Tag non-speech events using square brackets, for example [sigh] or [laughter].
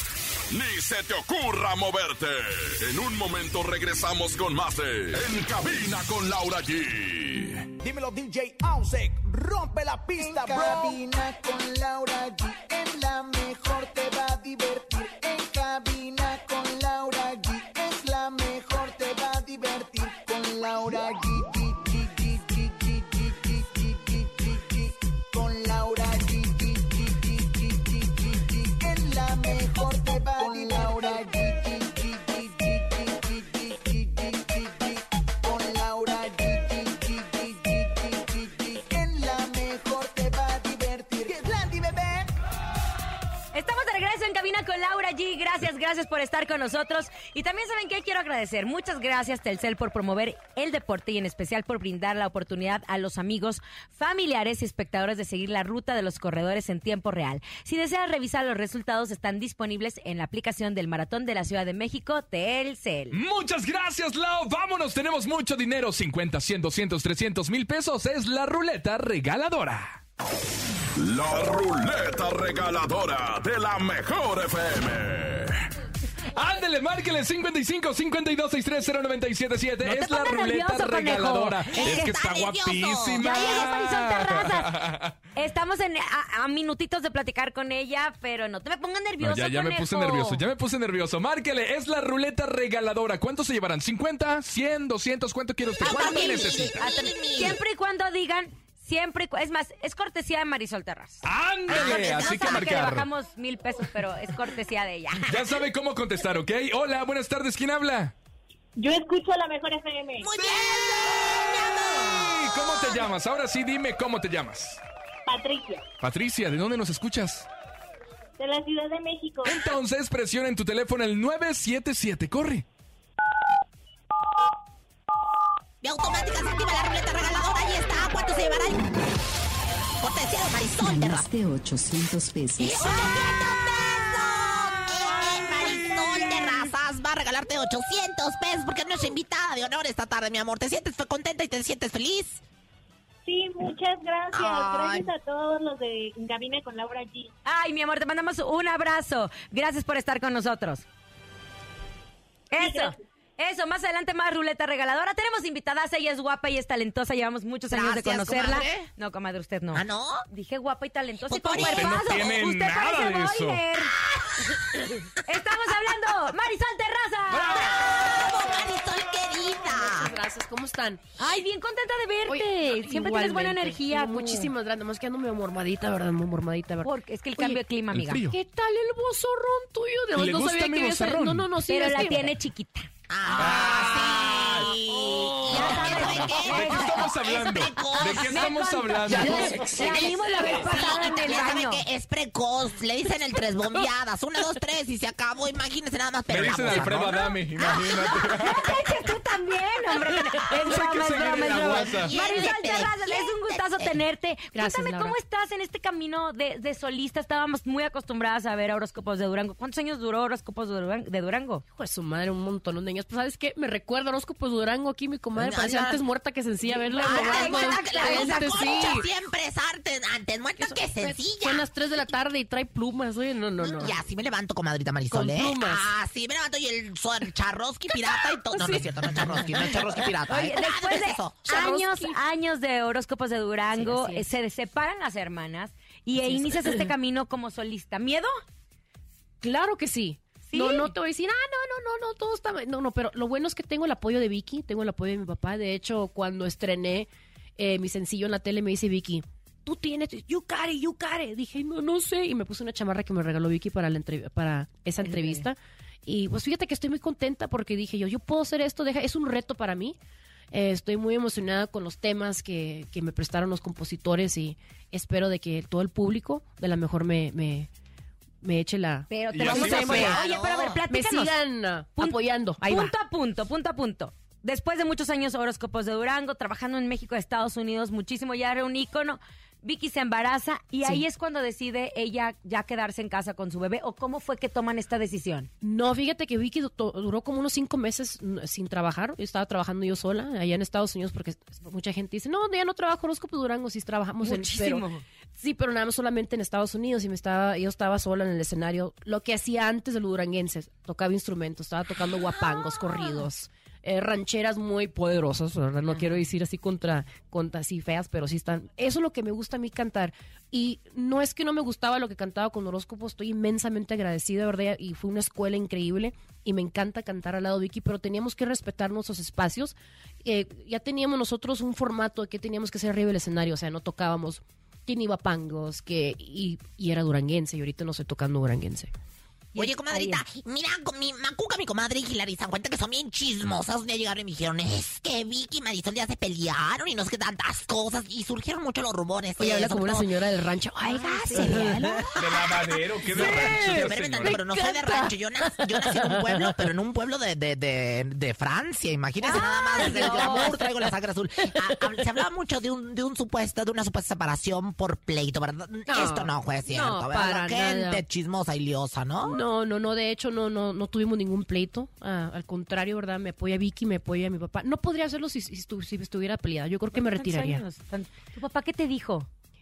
Ni se te ocurra moverte. En un momento regresamos con más de En Cabina con Laura G. Dímelo, DJ Ausek. Rompe la pista, bro. cabina con Laura G. En la mejor te va a divertir. En cabina con Laura G. Es la mejor te va a divertir. Con Laura G. G, G, G, G, G, G, G, G, G, G, G. Con Laura G. G, G, G, G, G, G, G. En la mejor te va a divertir. Con Laura G. G, G, G, G, G, G, G, G, G, G. Con Laura G. G, G, G, G, G, G, G. En la mejor te va a divertir. ¡Que Blandy, bebé! Estamos de regreso en cabina con Laura G. Gracias, gracias por estar con nosotros. Y también saben que quiero agradecer. Muchas gracias Telcel por promover el deporte y en especial por brindar la oportunidad a los amigos, familiares y espectadores de seguir la ruta de los corredores en tiempo real. Si deseas revisar los resultados están disponibles en la aplicación del Maratón de la Ciudad de México, Telcel. Muchas gracias, Lau. Vámonos, tenemos mucho dinero. 50, 100, 200, 300 mil pesos. Es la ruleta regaladora. La ruleta regaladora de la mejor FM. Ándele, márquele 55 52 630 977. No te es la pongas ruleta nervioso, conejo. regaladora. Es Es que que está está nervioso. guapísima. Ya llegó Marisol [laughs] Terrazas. Estamos en, a, a minutitos de platicar con ella, pero no te me pongas nervioso. No, ya, ya me puse conejo. nervioso, ya me puse nervioso. Márquele, es la ruleta regaladora. ¿Cuánto se llevarán? ¿50? ¿100? ¿200? ¿Cuánto quiere usted? Ay, ¿Cuánto mami, necesita? Hasta- siempre y cuando digan, siempre y cu- es más, es cortesía de Marisol Terraz. ¡Ándale! No Ah, sabe Así que a Ah, que le marcar. bajamos mil pesos, pero es cortesía de ella. Ya sabe cómo contestar, ¿ok? Hola, buenas tardes, ¿quién habla? Yo escucho la mejor FM. Muy bien. Sí, ¿Cómo te llamas? Ahora sí, dime cómo te llamas. Patricia, Patricia, ¿de dónde nos escuchas? de la Ciudad de México. Entonces presiona en tu teléfono el 977, corre. se llevará el potenciado Marisol de Ganaste 800 pesos. Marisol de Razas va a regalarte 800 pesos porque es nuestra invitada de honor esta tarde, mi amor. ¿Te sientes fe- contenta y te sientes feliz? Sí, muchas gracias. Ay. Gracias a todos los de En Cabina con Laura G. [laughs] Ay, mi amor, te mandamos un abrazo. Gracias por estar con nosotros. Eso. Eso, más adelante más ruleta regaladora. Tenemos invitadas, ella es guapa y es talentosa, llevamos muchos años de Gracias, conocerla. comadre. No, comadre, usted no. ¿Ah, no? Dije guapa y talentosa y Pues con por eso. cuerpazo. Usted no tiene Usted nada parece de eso. boiler. [laughs] Estamos hablando, Marisol Terraza. Marisol querida! Gracias, ¿cómo están? Ay, bien contenta de verte. Siempre tienes buena energía. tú. Muchísimas gracias. Nomás quedando medio mormadita, ¿verdad? Muy mormadita, ¿verdad? Porque es que el cambio de clima, amiga. ¿Qué tal el bozorrón tuyo? Además, ¿Le no gusta sabía mi que había salido- bozarrón? No, no, no, sí. Pero es la que- tiene chiquita. Ah, Oh. ¿De qué estamos hablando? ¿De qué estamos hablando? Pues, en el baño. que es precoz. Le dicen el tres bombeadas. Una, dos, tres y se acabó. Imagínense nada más. Me Pero la dicen cosa, Alfredo ¿no? Adame, imagínate. tú también, hombre. Es No sé broma, qué es se broma, viene es la broma. guasa. Marisol Terraza, es un gustazo tenerte. Gracias, Cuéntame Laura. cómo estás en este camino de, de solista. Estábamos muy acostumbradas a ver horóscopos de Durango. ¿Cuántos años duró horóscopos de Duran- de Durango? Hijo de su madre, un montón de años. Pues, ¿sabes qué? Me recuerda horóscopos de Durango aquí, mi comadre. No, Parecía no. antes muerta que sencilla verla. Ah, nomás, la- más la- la- esa diferente, concha sí. siempre es arte, antes muerta que sencilla. Son las 3 de la tarde y trae plumas, oye, no, no, no. Y así me levanto, comadrita Marisol, Con ¿eh? plumas. Ah, sí, me levanto y el son [laughs] charroski pirata y todo. No, no es cierto, no es charroski, no es charroski pirata. Oye, ¿eh? después Ah, no es de eso. años, años de horóscopos de Durango, Sí, así es. eh, se separan las hermanas y Así eh, es. inicias este camino como solista. ¿Miedo? Claro que sí. No, no te voy a decir, ah, no, no, no, no, todo está mal". No, no, pero lo bueno es que tengo el apoyo de Vicky, tengo el apoyo de mi papá. De hecho, cuando estrené eh, mi sencillo en la tele, me dice Vicky, tú tienes, you got it, you got it". Dije, no, no sé. Y me puse una chamarra que me regaló Vicky para, la entrev- para esa entrevista. Y pues fíjate que estoy muy contenta porque dije yo, yo puedo hacer esto, deja, es un reto para mí. Eh, estoy muy emocionada con los temas que, que me prestaron los compositores y espero de que todo el público de la mejor me, me, me eche la... Pero te la vamos a mano. apoyar. Oye, pero a ver, Me platícanos. sigan ah, apoyando. Ahí va. punto a punto, punto a punto. Después de muchos años horóscopos de Durango, trabajando en México, Estados Unidos, muchísimo, ya era un ícono. Vicky se embaraza y ahí es cuando decide ella ya quedarse en casa con su bebé. ¿O cómo fue que toman esta decisión? No, fíjate que Vicky du- to- duró como unos cinco meses mm, sin trabajar. Yo estaba trabajando yo sola allá en Estados Unidos porque es- mucha gente dice, no, ya no trabajo horóscopo Durango, sí trabajamos en Muchísimo. pero- sí, pero nada más solamente en Estados Unidos y me estaba, yo estaba sola en el escenario. Lo que hacía antes de los duranguenses, tocaba instrumentos, estaba tocando guapangos, corridos. eh, rancheras muy poderosas, ¿verdad? no Pues quiero decir así contra, contra así feas, pero sí están. Eso es lo que me gusta a mí cantar. Y no es que no me gustaba lo que cantaba con horóscopo, estoy inmensamente agradecida, ¿verdad? Y fue una escuela increíble y me encanta cantar al lado de Vicky, pero teníamos que respetar nuestros espacios. Eh, ya teníamos nosotros un formato de que teníamos que hacer arriba del escenario, o sea, no tocábamos que ni pangos, que y, y era duranguense y ahorita no estoy tocando duranguense. Oye, comadrita, mira, con mi Macuca, mi comadre y Hilary se dan cuenta que son bien chismosas. Un día llegaron y me dijeron, es que Vicky y Marisol ya se pelearon y no sé qué tantas cosas. Y surgieron mucho los rumores. Oye, eh, habla como sobre una todo- señora del rancho. Oiga, De lavadero, ¿qué de Sí. rancho esa Pero, señora? pero, pero no soy de rancho, yo, nac- yo nací en un pueblo, pero en un pueblo de, de, de, de Francia, imagínense nada más, del Dios. glamour traigo la sangre azul. Ah, ah, se hablaba mucho de un, de un supuesto, de una supuesta separación por pleito, ¿verdad? Esto no fue cierto, no, ¿verdad? para Gente nada. chismosa y liosa, ¿no? No, no, no, de hecho no, no, no tuvimos ningún pleito. Ah, al contrario, ¿verdad? Me apoya Vicky, me apoya mi papá. No podría hacerlo si, si, estu- si estuviera peleada. Yo creo que me ¿Cuántos retiraría. años? Tan- ¿Tu papá qué te dijo?